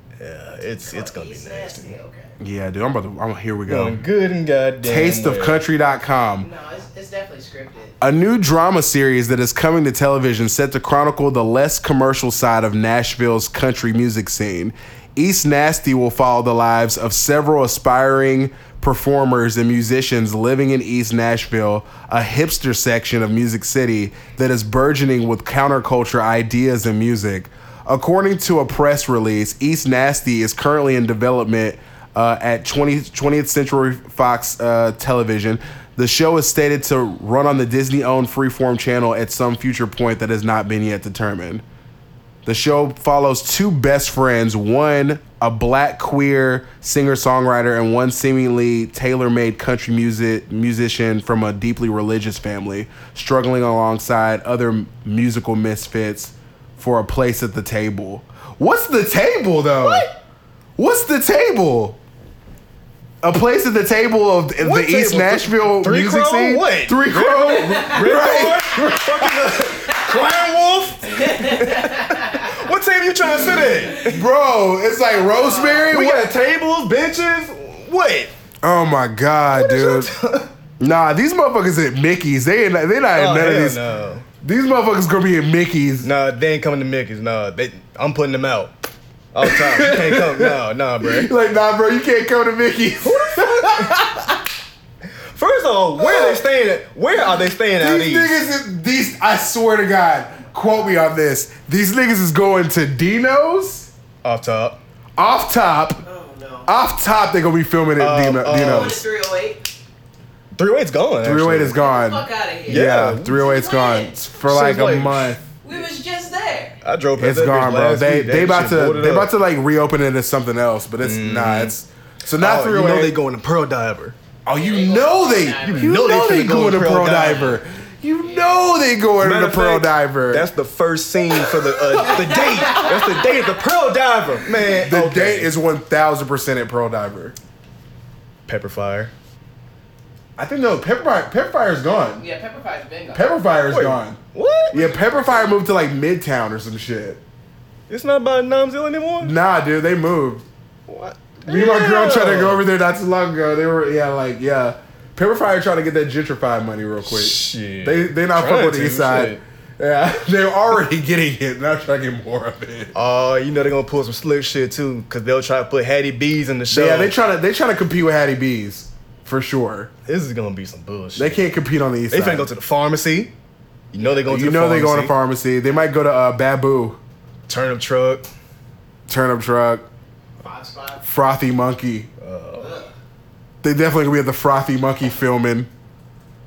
yeah, it's it's gonna be He's nasty. Okay. Yeah, dude. I'm about to. I'm, here we go. Going good and goddamn. well. Tasteofcountry.com. No, it's, it's definitely scripted. A new drama series that is coming to television set to chronicle the less commercial side of Nashville's country music scene. East Nasty will follow the lives of several aspiring performers and musicians living in East Nashville, a hipster section of Music City that is burgeoning with counterculture ideas and music. According to a press release, East Nasty is currently in development uh, at 20, 20th Century Fox uh, Television. The show is stated to run on the Disney owned freeform channel at some future point that has not been yet determined. The show follows two best friends, one a black queer singer songwriter and one seemingly tailor made country music musician from a deeply religious family, struggling alongside other musical misfits for a place at the table. What's the table though? What's the table? A place at the table of the What East table? Nashville Three music Crow? scene. What? Three Crow, right? Crying wolf. what table you trying to sit at? Bro, it's like Rosemary. We what? got tables, benches. What? Oh my god, dude. Nah, these motherfuckers at Mickey's. They ain't, they not at Oh, none hell of these. no. These motherfuckers gonna be at Mickey's. Nah, they ain't coming to Mickey's. Nah, they, I'm putting them out. All the time. You can't come. No, nah, bro. Like, nah, bro, you can't come to Mickey's. First of all, where are they staying at? Where are they staying out these east? niggas, is- these. I swear to God, quote me on this. These niggas is going to Dino's. Off top. Off top, Oh no. off top, they gonna be filming at Uh, Dino, uh, Going to Dino's. 308. Three weight's gone. Three hundred eight is Fuck gone. out of here. Yeah, Yeah. three hundred eight's gone for like Since, a like, month. We was just there. I drove past It's that gone, bitch bro. last They week. That they about shit to boarded they up. Mm. about to like reopen it as something else, but it's nah. It's so not Oh, three you know hundred they eight. going to Pearl Diver. Oh, you They know go they, to Pearl Diver. you know, they, finna going to Pearl Diver. You know they going to Matter the of Pearl fact, Diver. That's the first scene for the uh, the date. That's the date. The Pearl Diver. Man, the okay. date is one thousand percent at Pearl Diver. Pepper Fire. I think no, Pepper Pepper Fire's gone. Yeah, Pepper Pie's been gone. Pepper Fire's Wait, gone. What? Yeah, Pepper Fire moved to like Midtown or some shit. It's not by Namzil anymore. Nah, dude, they moved. What? Me and my girl Damn. tried to go over there not too long ago. They were yeah, like yeah. Pepper Fire trying to get that gentrified money real quick. Shit. They they not Trying fucking with the to, East Side. shit. Yeah, they're already getting it. Now trying to get more of it. Oh, you know they're gonna pull some slick shit too, cause they'll try to put Hattie B's in the show. Yeah, they trying to they trying to compete with Hattie B's for sure. This is gonna be some bullshit. They can't compete on the East They Side. finna go to the pharmacy. You know they going to you the know pharmacy. they go to pharmacy. They might go to uh, Babu, Turnip truck. Turnip Truck, Five spot. Frothy Monkey. Uh, They definitely gonna be at the Frothy Monkey filming.